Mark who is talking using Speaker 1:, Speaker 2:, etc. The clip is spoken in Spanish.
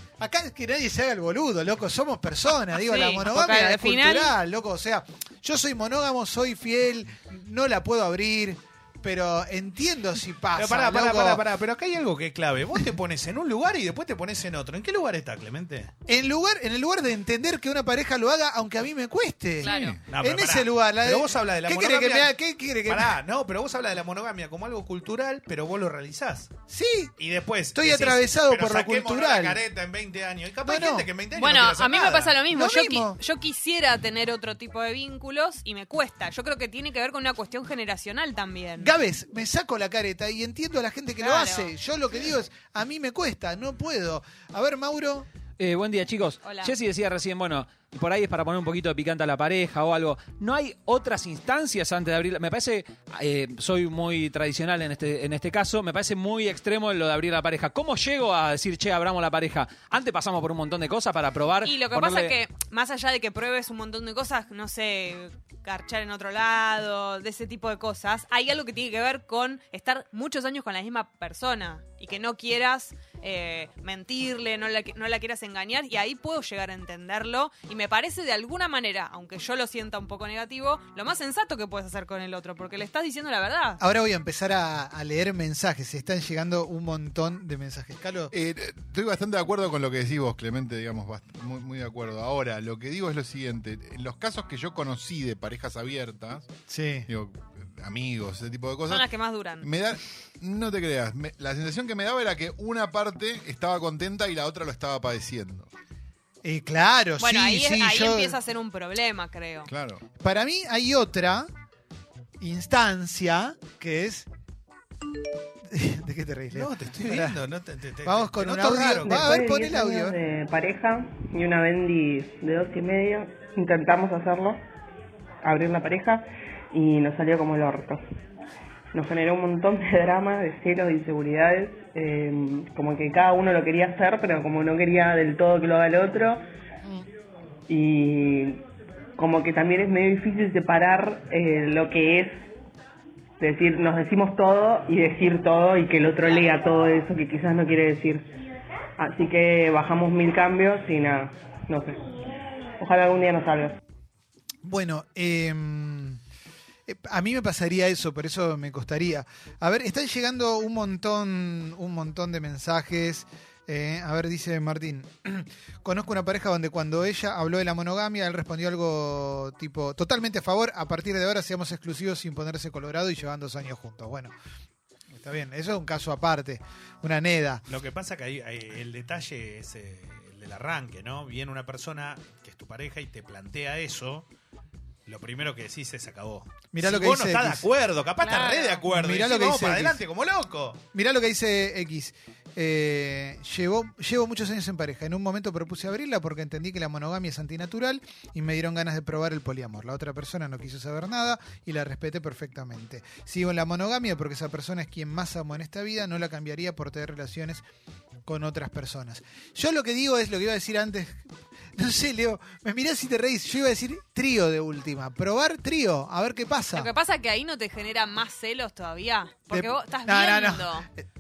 Speaker 1: acá es que nadie se haga el boludo, loco. Somos personas, digo,
Speaker 2: Sí,
Speaker 1: la
Speaker 2: porque
Speaker 1: monogamia
Speaker 2: al
Speaker 1: es
Speaker 2: final-
Speaker 1: cultural, loco. O sea, yo soy monógamo, soy fiel, no la puedo abrir, pero entiendo si pasa.
Speaker 3: Pero pará, pará,
Speaker 1: loco.
Speaker 3: pará, pará, pero acá hay algo que es clave. Vos te pones en un lugar y después te pones en otro. ¿En qué lugar está, Clemente?
Speaker 1: En, lugar, en el lugar de entender que una pareja lo haga, aunque a mí me cueste.
Speaker 2: Claro.
Speaker 3: No, pero
Speaker 1: en
Speaker 3: pará.
Speaker 1: ese lugar. la-
Speaker 3: Pero vos hablas de la
Speaker 1: ¿Qué
Speaker 3: monogamia.
Speaker 1: quiere que me haga? ¿Qué quiere que me-
Speaker 3: Pará, no, pero vos hablas de la monogamia como algo cultural, pero vos lo realizás.
Speaker 1: Sí,
Speaker 3: Y después.
Speaker 1: Estoy atravesado
Speaker 3: "Pero
Speaker 1: por lo
Speaker 3: saquémonos
Speaker 1: cultural".
Speaker 3: La careta en 20 años. Y capaz
Speaker 1: No,
Speaker 3: hay gente
Speaker 1: no.
Speaker 3: que en 20 años.
Speaker 2: Bueno,
Speaker 3: no quiere hacer
Speaker 2: a mí me
Speaker 3: nada.
Speaker 2: pasa lo mismo.
Speaker 1: Lo
Speaker 2: yo,
Speaker 1: mismo.
Speaker 2: qui- yo quisiera tener otro tipo de vínculos y me cuesta. Yo creo que tiene que ver con una cuestión generacional también.
Speaker 1: Gabes, me saco la careta y entiendo a la gente que lo
Speaker 2: Claro.
Speaker 1: hace. Yo lo que digo es, a mí me cuesta, no puedo. A ver, Mauro,
Speaker 4: Eh, buen día, chicos.
Speaker 2: Hola.
Speaker 4: Jessy decía recién, bueno, y por ahí es para poner un poquito de picante a la pareja o algo. ¿No hay otras instancias antes de abrir? la- Me parece, eh, soy muy tradicional en este, en este caso, me parece muy extremo lo de abrir la pareja. ¿Cómo llego a decir, che, abramos la pareja? Antes pasamos por un montón de cosas para probar.
Speaker 2: Y lo que pasa
Speaker 4: ponerle-
Speaker 2: es que, más allá de que pruebes un montón de cosas, no sé, carchar en otro lado, de ese tipo de cosas, hay algo que tiene que ver con estar muchos años con la misma persona y que no quieras eh, mentirle, no la, que- no la quieras engañar, y ahí puedo llegar a entenderlo. Y me parece de alguna manera, aunque yo lo sienta un poco negativo, lo más sensato que puedes hacer con el otro, porque le estás diciendo la verdad.
Speaker 1: ahora voy a empezar a, a leer mensajes. Están llegando un montón de mensajes. Calo,
Speaker 5: Eh, estoy bastante de acuerdo con lo que decís vos, Clemente, digamos, bast- muy, muy de acuerdo. Ahora, lo que digo es lo siguiente. En los casos que yo conocí de parejas abiertas,
Speaker 1: sí.
Speaker 5: digo, amigos, ese tipo de
Speaker 2: Son las
Speaker 5: cosas,
Speaker 2: que más duran.
Speaker 5: me da, no te creas, me- la sensación que me daba era que una parte estaba contenta y la otra lo estaba padeciendo.
Speaker 1: Eh, claro,
Speaker 2: Bueno,
Speaker 1: sí,
Speaker 2: ahí, es-
Speaker 1: sí,
Speaker 2: ahí
Speaker 1: yo-
Speaker 2: empieza a ser un problema, creo.
Speaker 5: Claro.
Speaker 1: Para mí hay otra instancia que es... ¿De qué te reís, Leo?
Speaker 3: No, te estoy
Speaker 1: Pará.
Speaker 3: viendo. No te, te- te-
Speaker 1: Vamos
Speaker 3: te
Speaker 1: con un
Speaker 3: noto
Speaker 1: audio.
Speaker 3: raro.
Speaker 1: Va. Ah, A ver, pon el
Speaker 6: Después de 10
Speaker 1: audio.
Speaker 6: años de pareja y una bendy de dos y medio, intentamos hacerlo, abrir la pareja, y nos salió como el orto. Nos generó un montón de drama, de celos, de inseguridades, eh, como que cada uno lo quería hacer, pero como no quería del todo que lo haga el otro. Y como que también es medio difícil separar eh, lo que es decir, nos decimos todo y decir todo y que el otro lea todo eso que quizás no quiere decir. Así que bajamos mil cambios y nada, no sé. Ojalá algún día nos salga.
Speaker 1: Bueno, eh, eh, a mí me pasaría eso, por eso me costaría. A ver, están llegando un montón, un montón de mensajes. Eh, a ver, dice Martín, conozco una pareja donde cuando ella habló de la monogamia, él respondió algo tipo, totalmente a favor, a partir de ahora seamos exclusivos sin ponerse colorado y llevan dos años juntos. Bueno, está bien, eso es un caso aparte, una neda.
Speaker 3: Lo que pasa que ahí, ahí el detalle es eh, el del arranque, ¿no? Viene una persona que es tu pareja y te plantea eso. Lo primero que decís es acabó.
Speaker 1: Mirá
Speaker 3: Si
Speaker 1: lo que
Speaker 3: vos
Speaker 1: dice
Speaker 3: no estás
Speaker 1: X.
Speaker 3: de acuerdo, capaz estás
Speaker 2: Claro.
Speaker 3: re de acuerdo.
Speaker 1: Mirá
Speaker 3: y
Speaker 1: lo
Speaker 3: decís,
Speaker 1: que
Speaker 3: vamos
Speaker 1: dice
Speaker 3: para
Speaker 1: X.
Speaker 3: adelante como loco.
Speaker 1: Mirá lo que dice X. Eh, llevó- llevo muchos años en pareja. En un momento propuse abrirla porque entendí que la monogamia es antinatural y me dieron ganas de probar el poliamor. La otra persona no quiso saber nada y la respeté perfectamente. Sigo en la monogamia porque esa persona es quien más amo en esta vida. No la cambiaría por tener relaciones con otras personas. Yo lo que digo es lo que iba a decir antes. No sé, Leo, me mirás si te reís. Yo iba a decir trío de última. Probar trío, a ver qué pasa.
Speaker 2: Lo que pasa es que ahí no te genera más celos todavía. Porque
Speaker 1: De-
Speaker 2: vos estás
Speaker 1: No, no, no.
Speaker 2: viendo.